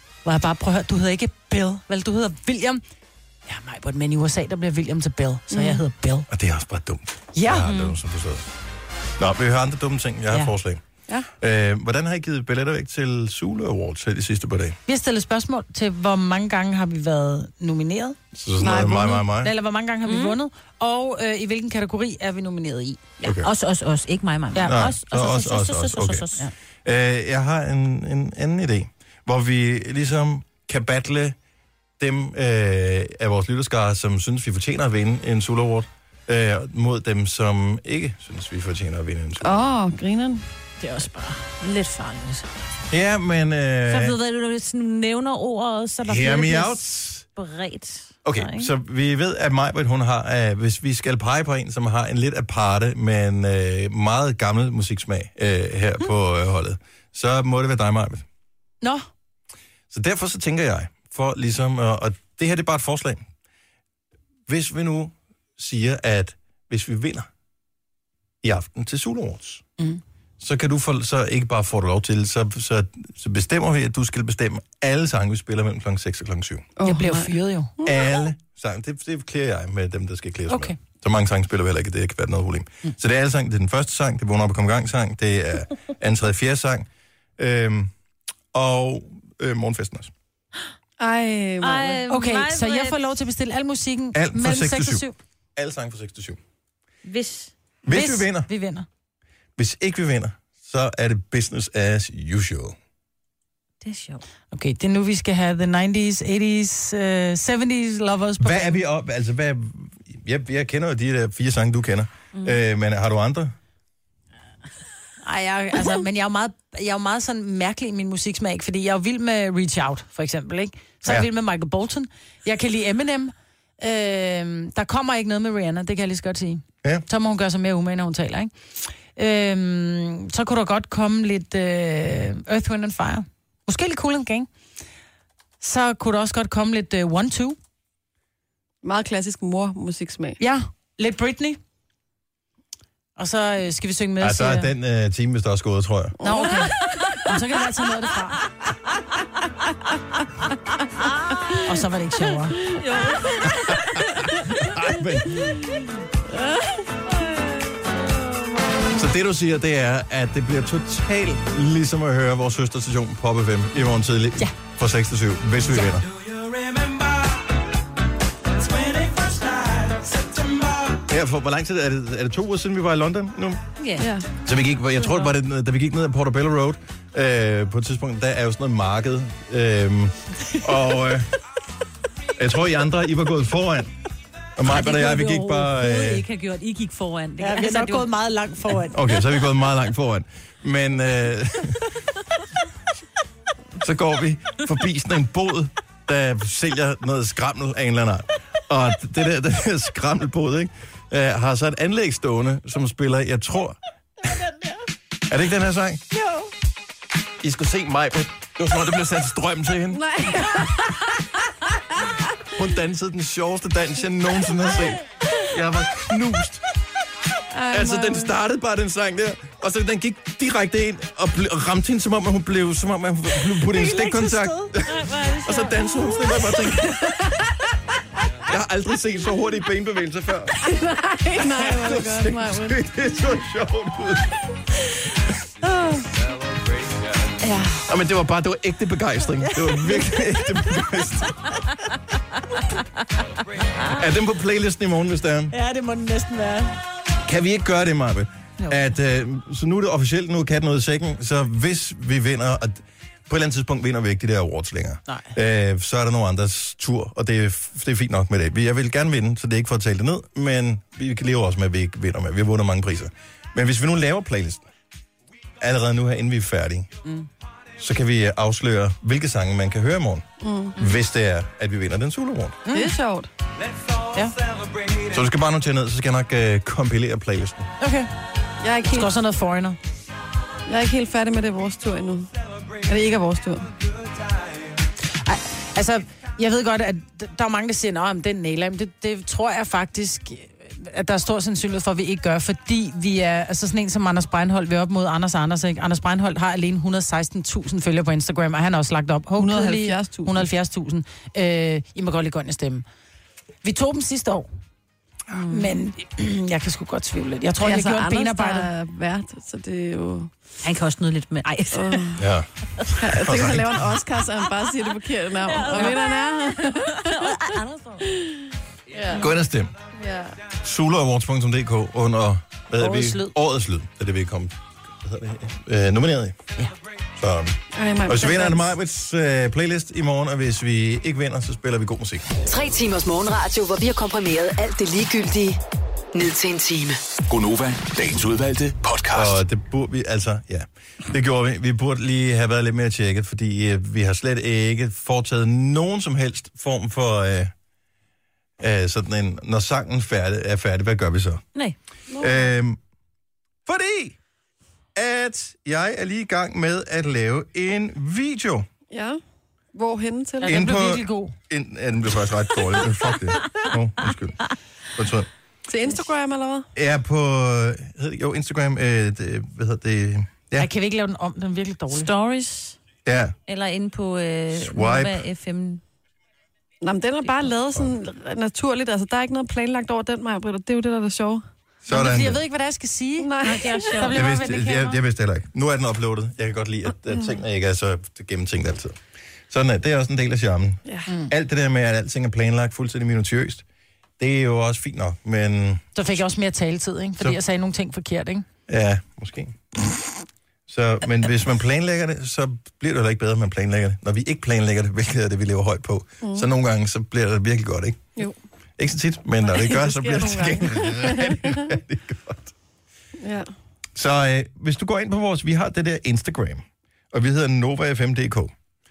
Hvor jeg bare, prøv at høre, du hedder ikke Bill, vel, du hedder William. Ja, Majbrit, men i USA, der bliver William til Bill, så jeg hedder Bill. Og det er også bare dumt. Ja. Mm. Ja, det er jo, som du sagde. Nå, vi hører andre dumme ting. Jeg har ja. Ja. forslag. Ja. Øh, hvordan har I givet billetter væk til Zulu Awards her de sidste par dage? Vi har stillet spørgsmål til, hvor mange gange har vi været nomineret? Så sådan Nej, noget, mig, mig, vundet. mig. Eller hvor mange gange har Mm. vi vundet? Og øh, i hvilken kategori er vi nomineret i? ja. Okay. Os, os, os. Ikke mig, mig. mig. Ja. Nej, os, så os, os, os, okay. Ja. Øh, jeg har en, en anden idé, hvor vi ligesom kan battle dem øh, af vores lytterskare, som synes, vi fortjener at vinde en Sula Award, øh, mod dem, som ikke synes, vi fortjener at vinde en tur. Åh, oh, grineren. Det er også bare lidt farligt. Ja, men... Så Øh, ved du, du sådan nævner ordet, så der hear flere me bliver out. spredt. Okay, Så, ikke? så vi ved, at Majbrit, hun har, øh, hvis vi skal pege på en, som har en lidt aparte, men øh, meget gammel musiksmag øh, her Mhm. mm. på øh, holdet, så må det være dig, Majbrit. Nå, Så derfor så tænker jeg, for ligesom, øh, og det her det er bare et forslag. Hvis vi nu siger, at hvis vi vinder i aften til Zulu Awards, mm. så kan du for, så ikke bare få du lov til, så, så, så bestemmer vi, at du skal bestemme alle sange, vi spiller mellem klokken 6 og klokken 7. Oh, jeg bliver fyret jo. Alle sange. Det, det klæder jeg med dem, der skal klædes Okay. med. Så mange sange spiller vi heller ikke, det kan være noget problem. Mm. Så det er alle sang. Det er den første sang, det er Vågn op og kom i gang sang, det er anden, tredje, fjerde sang, øhm, og øh, morgenfesten også. Ej, Maja. Ej, Okay, mig, så jeg Britt, får lov til at bestille al musikken Alt fra mellem 6 til 6 og 7. 7. Alle sange fra 6 til 7. Hvis... Hvis, Hvis vi vinder, Vi vinder. hvis ikke vi vinder, så er det business as usual. Det er sjovt. Okay, det er nu, vi skal have the 90s, 80s, uh, 70s lovers. På Hvad er vi op? Altså, hvad, jeg, jeg kender jo de der fire sange, du kender. Mm. Øh, men har du andre? Ej, jeg, altså, men jeg er jo meget, jeg er jo meget sådan mærkelig i min musiksmag, ikke? fordi jeg er jo vild med Reach Out, for eksempel, ikke? Så er jeg Ja. vild med Michael Bolton. Jeg kan lide Eminem. Øh, der kommer ikke noget med Rihanna, det kan jeg lige så godt sige. Ja. Så må hun gøre sig mere umage, når hun taler, ikke? Øhm, så kunne der godt komme lidt øh, Earth, Wind and Fire. Måske lidt Cool and Gang. Så kunne der også godt komme lidt øh, One Two. Meget klassisk mor-musiksmag. Ja, lidt Britney. Og så øh, skal vi synge med. Ej, så er siger- den øh, time, hvis der også gået, tror jeg. Nå, okay. Jamen, så kan man altid noget af det fra. Og så var det ikke sjovere. Ej, men... Så det, du siger, det er, at det bliver totalt ligesom at høre vores søsterstation Pop FM i morgen tidlig ja. fra 6 til 7, hvis vi ja. vinder. Her for, hvor lang tid er det? Er det to uger siden, vi var i London nu? Ja. Ja. Så vi gik, jeg tror, det var det, da vi gik ned ad Portobello Road øh, på et tidspunkt, der er jo sådan noget marked. Øh, og øh, jeg tror, I andre, I var gået foran. Og mig, og jeg, vi gik bare... Øh... Øh, ikke har gjort. I gik foran. Det Ja, vi altså, er nok det var- gået meget langt foran. Okay, så er vi gået meget langt foran. Men øh, så går vi forbi sådan en båd, der sælger noget skrammel af en eller anden art. Og det der, den her skrammelbåd, ikke, øh, har så et anlæg stående, som spiller, jeg tror... Er det ikke den her sang? Jo. I skulle se mig. Det var sådan, at det blev sat strøm til hende. Nej. Hun dansede den sjoveste dans, jeg nogensinde har set. Jeg var knust. Ej, Altså, den Maja. startede bare, den sang der, og så den gik direkte ind og, ble, og ramte hende, som om at hun blev, som om at hun blev puttet i en stikkontakt. Ej, hvor er det Og så sjovt. dansede hun, sådan, og jeg bare tænkte, jeg har aldrig set så hurtige benbevægelser før. Nej, hvor er det godt, Maja. Det så sjovt ud. Ja. men det var bare, det var ægte begejstring. Det var virkelig ægte begejstring. Er den på playlisten i morgen, hvis det er? Ja, det må den næsten være. Kan vi ikke gøre det, Marbe? At, øh, så nu er det officielt, nu er katten ud af sækken, så hvis vi vinder, og d- på et eller andet tidspunkt vinder vi ikke de der awards længere, øh, så er der nogle andres tur, og det er, f- det er fint nok med det. Jeg vil gerne vinde, så det er ikke for at tale det ned, men vi kan leve også med, at vi ikke vinder med. Vi har vundet mange priser. Men hvis vi nu laver playlisten, allerede nu her, inden vi er færdige, mm. så kan vi øh, afsløre, hvilke sange man kan høre i morgen, mm. hvis det er, at vi vinder den solo morgen. Det er sjovt. Så du skal bare notere ned, så skal jeg nok øh, kompilere playlisten. Okay. Jeg er, ikke Der helt, går så noget foreigner. jeg er ikke helt færdig med, at det er vores tur endnu. Er det ikke er vores tur? Ej, altså, jeg ved godt, at d- der er mange, der siger, at den nailer. jeg." Men det, det tror jeg faktisk øh, at der er stor sandsynlighed for, at vi ikke gør, fordi vi er, altså sådan en som Anders Breinholt, vi er op mod Anders Anders, ikke? Anders Breinholt har alene 116.000 følgere på Instagram, og han har også lagt op. Hov, kedelige 170.000. 170.000. Øh, I må godt lige gå ind og stemme. Vi tog dem sidste år, men jeg kan sgu godt tvivle lidt. Jeg tror, jeg har gjort Mm. altså, Anders, der benarbejdet. er vært, så det er jo... Han kan også nyde lidt med... Ej, Ja. Jeg tænker, han laver en Oscar, så han bare siger det forkerte navn. Og ved han er? Gå ind og stem. Ja. sulawards.dk under hvad er Årets vi? lyd. Årets lyd. Det er det, vi er kommet hvad hedder det? Øh, nomineret i. Ja. Så, Ej, Maja, og hvis vi vinder, er det det Majbrits øh, playlist i morgen, og hvis vi ikke vinder, så spiller vi god musik. Tre timers morgenradio, hvor vi har komprimeret alt det ligegyldige ned til en time. Gonova, dagens udvalgte podcast. Og det burde vi, altså, ja, det gjorde vi. Vi burde lige have været lidt mere tjekket, fordi øh, vi har slet ikke foretaget nogen som helst form for øh, øh, sådan en, når sangen færdig, er færdig, hvad gør vi så? Nej. Øhm, fordi at jeg er lige i gang med at lave en video. Ja. Hvorhen til? Inde blev virkelig god. Ind, ja, den blev faktisk ret dårlig. Men fuck det. Nå, undskyld. Fortryd. Til Instagram eller hvad? Jeg er på, øh, hed- jo, Instagram, øh, det, hvad hedder det? Ja, Jeg kan vi ikke lave den om, den er virkelig dårlig. Stories, ja. eller inde på øh, Swipe. Nova FM. Nå, men den er bare lavet sådan naturligt. Altså, der er ikke noget planlagt over den, Maja Britt, og det er jo det, der er det sjove. Sådan. Fordi jeg ved ikke, hvad det er, jeg skal sige. Nej, det er Der bliver Jeg bare vendt vidste, det jeg, kamera. jeg vidste heller ikke. Nu er den uploadet. Jeg kan godt lide, at, Mm. at tingene ikke er så gennemtænkt altid. Sådan er det. er også en del af charmen. Ja. Alt det der med, at alting er planlagt fuldstændig minutiøst, det er jo også fint nok, men Så fik jeg også mere taletid, ikke? Fordi Så- jeg sagde nogle ting forkert, ikke? ja, måske. Så, men hvis man planlægger det, så bliver det heller ikke bedre, at man planlægger det. Når vi ikke planlægger det, hvilket er det, vi lever højt på, mm. så nogle gange, så bliver det virkelig godt, ikke? Jo. Ikke så tit, men når det gør, det sker så bliver det til nogle gange. gengæld rigtig, rigtig godt. Ja. Så øh, hvis du går ind på vores, vi har det der Instagram, og vi hedder NovaFM.dk.